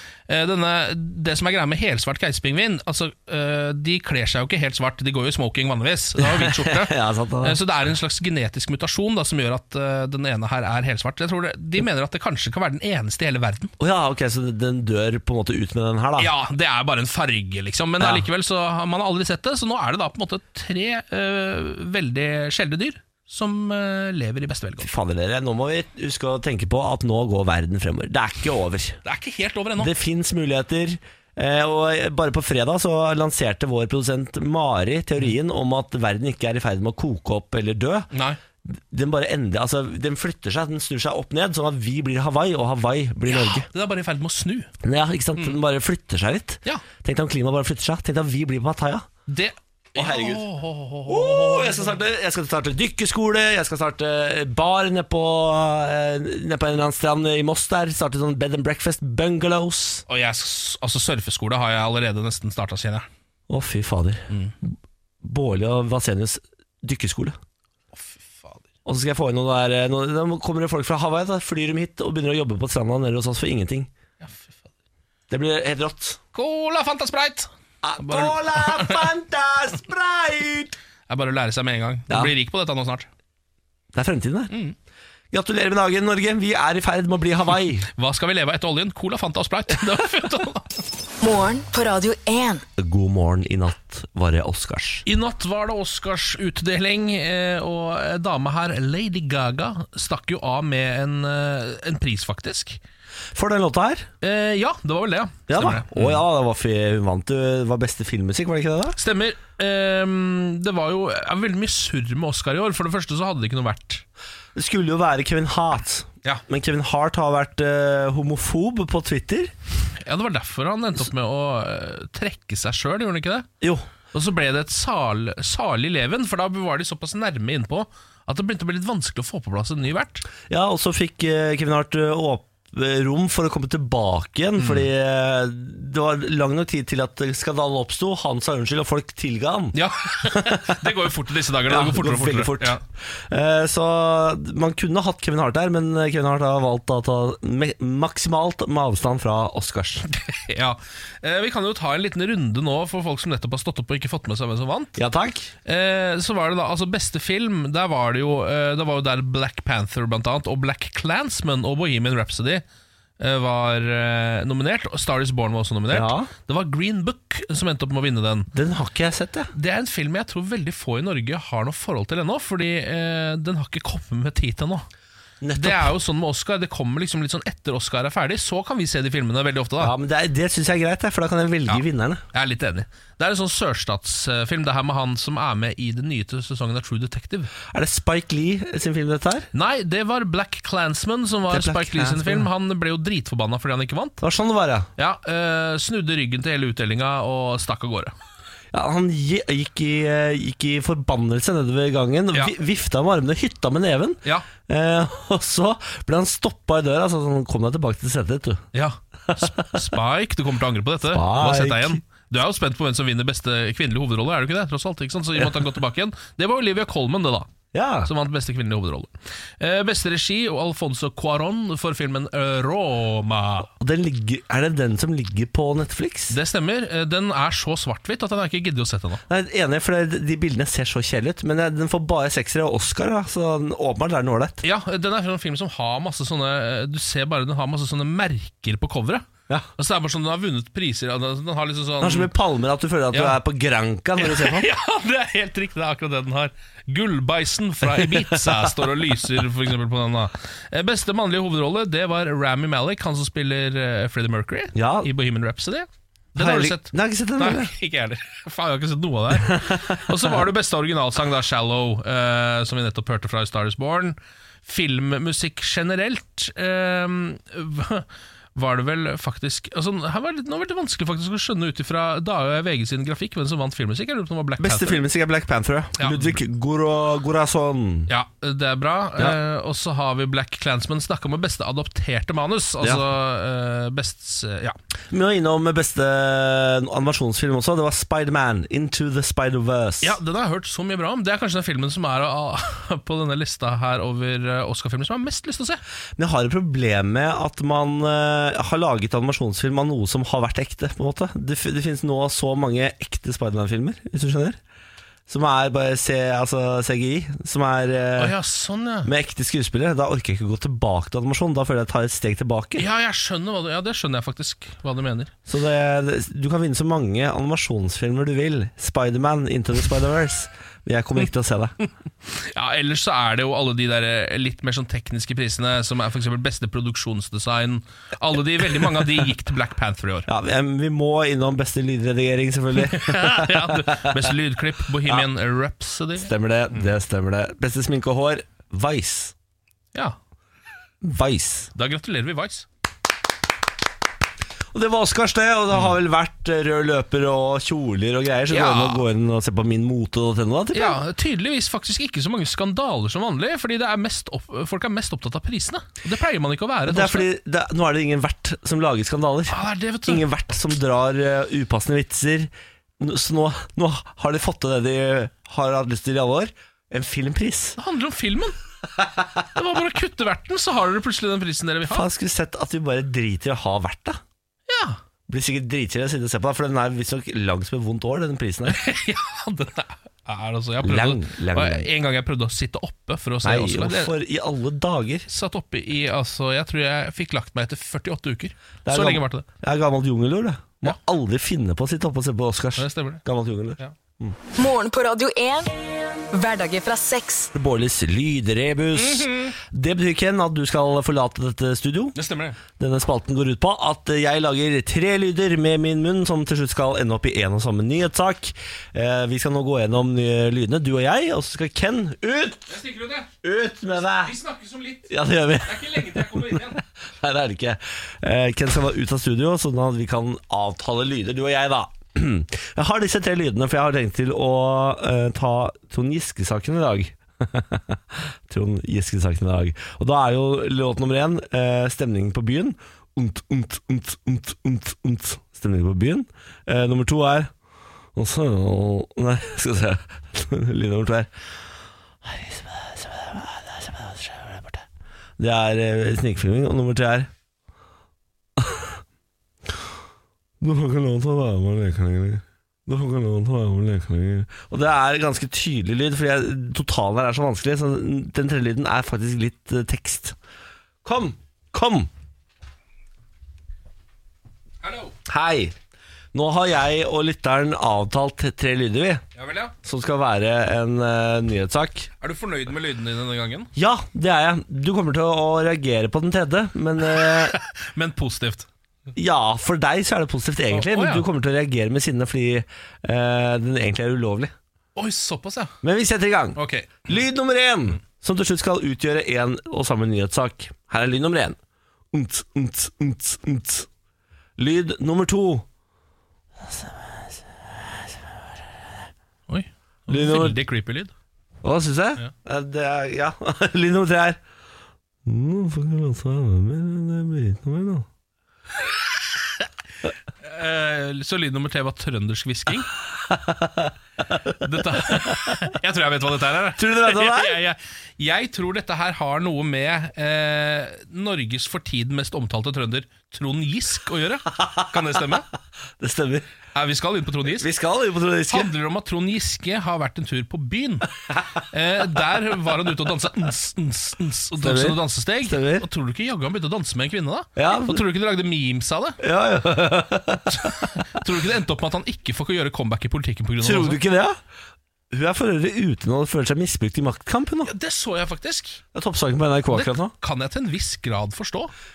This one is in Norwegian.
Eh, Denne, det som er greia med helsvart keiserpingvin altså, eh, De kler seg jo ikke helt svart, de går jo i smoking vanligvis. Det har jo hvit skjorte. Ja, sant det. Eh, Så det er en slags genetisk mutasjon da, som gjør at eh, den ene her er helsvart. Jeg tror det, de mener at det kanskje kan være den eneste i hele verden. Å ja, ok, Så den dør på en måte ut med den her, da? Ja, det er bare en farge, liksom. Men Ah. Ja. allikevel så har man aldri sett det. Så nå er det da på en måte tre eh, veldig sjeldne dyr som eh, lever i beste velgående. Fy Fader dere, nå må vi huske å tenke på at nå går verden fremover. Det er ikke over. Det er ikke helt over ennå. Det fins muligheter. eh, Og bare på fredag så lanserte vår produsent Mari teorien om at verden ikke er i ferd med å koke opp eller dø. Nei. Den bare endrer, altså den flytter seg, den snur seg opp ned, sånn at vi blir Hawaii, og Hawaii blir Norge. Mm. Det er bare i ferd med å snu. Ja, ikke sant? Den bare flytter seg litt. Ja. Tenk deg om klimaet bare flytter seg. Tenk deg om vi blir på Pattaya. Det Å, herregud. Åh, åh, åh, åh. Åh, jeg, skal starte, jeg skal starte dykkeskole, jeg skal starte bar nede på, eh, nede på en eller annen strand i Moss der. Starte sånn bed and breakfast bungalows. Og jeg, s- altså Surfeskole har jeg allerede nesten starta, kjenner jeg. Å, fy fader. Bårli og Vasenius dykkeskole. Å, fy fader. Og så skal jeg få inn noen der eh, noen, Da kommer det folk fra Hawaii, da flyr de hit og begynner å jobbe på stranda nede hos oss for ingenting. Ja, fy fader. Det blir helt rått. Cola Fanta Sprite! Bare, Cola, Fanta, Sprite! det er bare å lære seg med en gang. Du Ja. blir rik på dette nå snart. Det er fremtiden, det. Mm. Gratulerer med dagen, Norge. Vi er i ferd med å bli Hawaii. Hva skal vi leve av etter oljen? Cola Fanta og Sprite. Det var fint. Morgen på Radio 1. God morgen. I natt var det Oscars. I natt var det Oscarsutdeling, eh, og dama her, Lady Gaga, stakk jo av med en, eh, en pris, faktisk. For den låta her. Eh, Ja, det var vel det, ja. Ja da. Stemmer det. Å ja, det var fi- hun vant jo det var beste filmmusikk, var det ikke det? da? Stemmer. Ehm, det var jo ja, veldig mye surr med Oscar i år. For det første så hadde det ikke noe vært. Det skulle jo være Kevin Hart. Ja. Men Kevin Hart har vært eh, homofob på Twitter. ja, Det var derfor han endte opp med å eh, trekke seg sjøl, gjorde han ikke det? Jo. Og så ble det et sal, salig leven, for da var de såpass nærme innpå at det begynte å bli litt vanskelig å få på plass en ny vert. Ja, og så fikk eh, Kevin Hart eh, åp rom for å komme tilbake igjen, fordi eh, det var lang nok tid til at skandalen oppsto. Han sa unnskyld, og folk tilga han. Ja, Det går jo fort i disse dager. da. det går fortere og fortere. veldig fort. Ja. Eh, så man kunne hatt Kevin Hart der, men Kevin Hart har valgt å ta me maksimalt med avstand fra Oscars. Ja. Eh, vi kan jo ta en liten runde nå for folk som nettopp har stått opp og ikke fått med seg hvem som vant. Ja takk. Eh, så var det da, altså Beste film, der var det jo eh, Det var jo der Black Panther blant annet, og Black Clansman og Bohemian Rhapsody eh, var eh, nominert. Og Star Is Born var også nominert. Ja. Det var Green Book som endte opp med å vinne den. Den har ikke jeg sett, jeg. Det er en film jeg tror veldig få i Norge har noe forhold til ennå, fordi eh, den har ikke kommet med tid til ennå. Det Nettopp. er jo sånn med Oscar, det kommer liksom litt sånn etter Oscar er ferdig, så kan vi se de filmene veldig ofte. da Ja, men Det, er- det syns jeg er greit, jeg, for da kan jeg velge Ja. vinnerne. Jeg er litt enig. Det er en sånn sørstatsfilm, det her med han som er med i den nye sesongen av True Detective. Er det Spike Lee sin film, dette her? Nei, det var Black Clansman som var Det er Black Spike Lee sin Klansman, film. Han ble jo dritforbanna fordi han ikke vant. Det var sånn det var, ja. Ja, eh, Snudde ryggen til hele utdelinga og stakk av gårde. ja han gi- gikk i, eh, gikk i forbannelse nedover gangen, Ja. vi- vifta med armene, hytta med neven. Ja, Eh, og så ble han stoppa i døra. Så sånn, kom deg tilbake til setet ditt, du. ja. Sp Spike, du kommer til å angre på dette. Du har sett deg igjen. Du er jo spent på hvem som vinner beste kvinnelige hovedrolle, er du ikke det? Tross alt, ikke sant? Så vi måtte han gå tilbake igjen. Det var Olivia Colman, det, da. Ja. Som vant beste kvinnelige hovedrolle. Eh, beste regi og Alfonso Cuaron for filmen eh, Roma. Og den ligger, er det den som ligger på Netflix? Det stemmer. Eh, Den er så svart-hvitt at jeg har ikke giddet å se den ennå. Nei, Enig, for det, de bildene ser så kjedelige ut. Men jeg- den får bare seksere og Oscar, da, så den- åpenbart er den ålreit. eh, Ja, den er en film som har masse sånne Du ser bare den har masse sånne merker på coveret. Ja. Altså, det er bare sånn, Den har vunnet priser. og Den den har liksom sånn Den har så mye palmer at du føler at du Ja. er på Granca når du ser på den. Ja, det er helt riktig. Det er akkurat det den har. Gullbeisen fra Ibiza står og lyser for eksempel, på den. da Eh, Beste mannlige hovedrolle Det var Rami Malik, han som spiller eh, Freddie Mercury Ja. i Bohemian Rhapsody. Har Den jeg har li- du sett? Nei, jeg har ikke sett den, Nei, eller? ikke jeg heller. Faen, jeg har ikke sett noe av det her. Og så var det beste originalsang, da, 'Shallow', eh, som vi nettopp hørte fra 'Star Is Born'. Filmmusikk generelt eh, var det vel faktisk altså, her var det, Nå var det litt vanskelig faktisk å skjønne ut ifra da VG sin grafikk hvem som vant filmmusikk. Jeg lurer på om det var Black Beste Panther. filmmusikk er Black Panther. Ja. Ja. Ludvig Gora- Gorazon. Ja, det er bra. Eh, og så har vi Black Clansman snakka om beste adopterte manus. Altså eh, best Ja. Vi var innom beste animasjonsfilm også. Det var Spiderman, Into the Spider-Verse. ja, den har jeg hørt så mye bra om. Det er kanskje den filmen som er ah, på denne lista her over eh, Oscar-filmer som jeg har mest lyst til å se. Men jeg har et problem med at man eh, har laget animasjonsfilm av noe som har vært ekte. på en måte Det, f- det finnes nå så mange ekte Spiderman-filmer, hvis du skjønner. Som er bare C, altså CGI. Som er eh, Å ja, sånn, ja. med ekte skuespillere. Da orker jeg ikke gå tilbake til animasjon. Da føler jeg at jeg tar et steg tilbake. Ja, jeg skjønner hva du, ja, det skjønner jeg faktisk hva du mener. Så det, det, Du kan vinne så mange animasjonsfilmer du vil. Spiderman, Into the Spider-Verse. Men jeg kommer ikke til å se det. Ja, Ellers så er det jo alle de der eh, litt mer sånn tekniske prisene, som er f.eks. beste produksjonsdesign. Alle de, Veldig mange av de gikk til Black Panther i år. Ja, men Vi må innom beste lydredigering, selvfølgelig. ja, du, best lydklipp, Bohemian Rhapsody. Stemmer det, det stemmer det. Beste sminke og hår, Vice. Ja, Vice. Da gratulerer vi Vice. Og det var Oscars, det. Og det har vel vært eh, rød løper og kjoler og greier, så Ja. ja. gå inn og se på minmote.no, da. tipper jeg. Ja, Tydeligvis faktisk ikke så mange skandaler som vanlig, fordi det er mest opp, folk er mest opptatt av prisene. Det Ah. pleier man ikke å være. Det er fordi det, nå er det ingen vert som lager skandaler. ja, det er det, vet du. Ingen vert som drar eh, upassende vitser. N- Så nå, nå har de fått til det de har hatt lyst til i alle år. En filmpris. Det handler om filmen! Det var bare å kutte verten, så har dere plutselig den prisen dere vil ha. Faen, skulle sett at vi bare driter i å ha vert, da. Ja, Blir sikkert dritkjedelig å sitte og se på, da, for den er visstnok langs med vondt år, den prisen her. ja den er, er altså jeg prøvde, Lang, lang, og lang. En gang jeg prøvde å sitte oppe for å se Nei, Oscar. Det- hvorfor i alle dager? Satt oppe i altså, Jeg tror jeg fikk lagt meg etter 48 Det uker. er Så gammel- lenge varte det. Jeg er gammelt jungelur, det. Må Ja. aldri finne på å sitte oppe og se på Oscars. Ja, det stemmer det. Gammelt jungelur. Ja. Morgen på Radio 1. Hverdager fra seks. Bårdlis lydrebus. Mm-hmm. Det betyr ikke at du skal forlate dette studio. Det stemmer, det. Denne spalten går ut på at jeg lager tre lyder med min munn, som til slutt skal ende opp i en og samme nyhetssak. Eh, Vi skal nå gå gjennom nye lydene, du og jeg, og så skal Ken ut! Jeg stikker ut, jeg. Ut med deg! snakkes om litt. Ja, det gjør vi. Det er ikke lenge til jeg kommer inn igjen. Nei, det er det ikke. Eh, Ken skal være ut av studio, sånn at vi kan avtale lyder, du og jeg, da. Jeg har disse tre lydene, for jeg har tenkt til å eh, ta Trond Giske-saken i dag. Trond Giske-saken i dag. Og da er jo låt nummer én eh, stemningen på byen. Unt, unt, unt, unt, unt, unt. Stemningen på byen. Eh, nummer to er og så Nei, skal vi se. Lyd nummer to er Det er eh, snikfilming. Og nummer tre er Du får ikke lov til å være med og leke lenger. Du får ikke lov til å være med og leke lenger. Og det er ganske tydelig lyd, fordi jeg- totalen her er så vanskelig. Så den tredje lyden er faktisk litt eh, tekst. Kom! Kom! Hallo. Hei! Nå har jeg og lytteren avtalt tre lyder, vi. Ja vel, ja. Som skal være en eh, nyhetssak. Er du fornøyd med lydene dine denne gangen? Ja, det er jeg. Du kommer til å reagere på den tredje, men eh, Men positivt. Ja, for deg så er det positivt egentlig, Å, å, ja. men du kommer til å reagere med sinne fordi eh, den egentlig er ulovlig. Oi, såpass, ja. Men vi setter i gang. Ok. Lyd nummer én, som til slutt skal utgjøre én og samme nyhetssak. Her er lyd nummer én. Unt, unt, unt, unt. Lyd nummer to. Oi. Lyd nummer Veldig creepy lyd. Hva syns jeg? Ja. Eh, Det er, ja. Lyd nummer tre er Nå får ikke lov til å være med mer enn britene mine, da. Eh, så lyd nummer tre var trøndersk hvisking. Dette Jeg tror jeg vet hva dette her er. Tror du det er det der? Jeg, jeg, jeg, jeg tror dette her har noe med eh, Norges for tiden mest omtalte trønder, Trond Gisk, å gjøre. Kan det stemme? Det stemmer. Eh, Vi skal inn på Trond Giske. Vi skal jo på Trond Giske. handler om at Trond Giske har vært en tur på byen. Eh, der var han ute og dansa ns, ns, ns, og dansa Stemmer. noen dansesteg. Stemmer. Og tror du ikke jaggu han begynte å danse med en kvinne, da? Ja. Og tror du ikke de lagde memes av det? Ja, ja. Tror du ikke det endte opp med at han ikke får gjøre comeback i politikken pga. Tror du ikke det? ja? Hun er for øvrig ute nå og føler seg misbrukt i maktkamp. Hun, da. Det så jeg faktisk. Det er toppsaken på NRK Det akkurat nå. kan jeg til en viss grad forstå.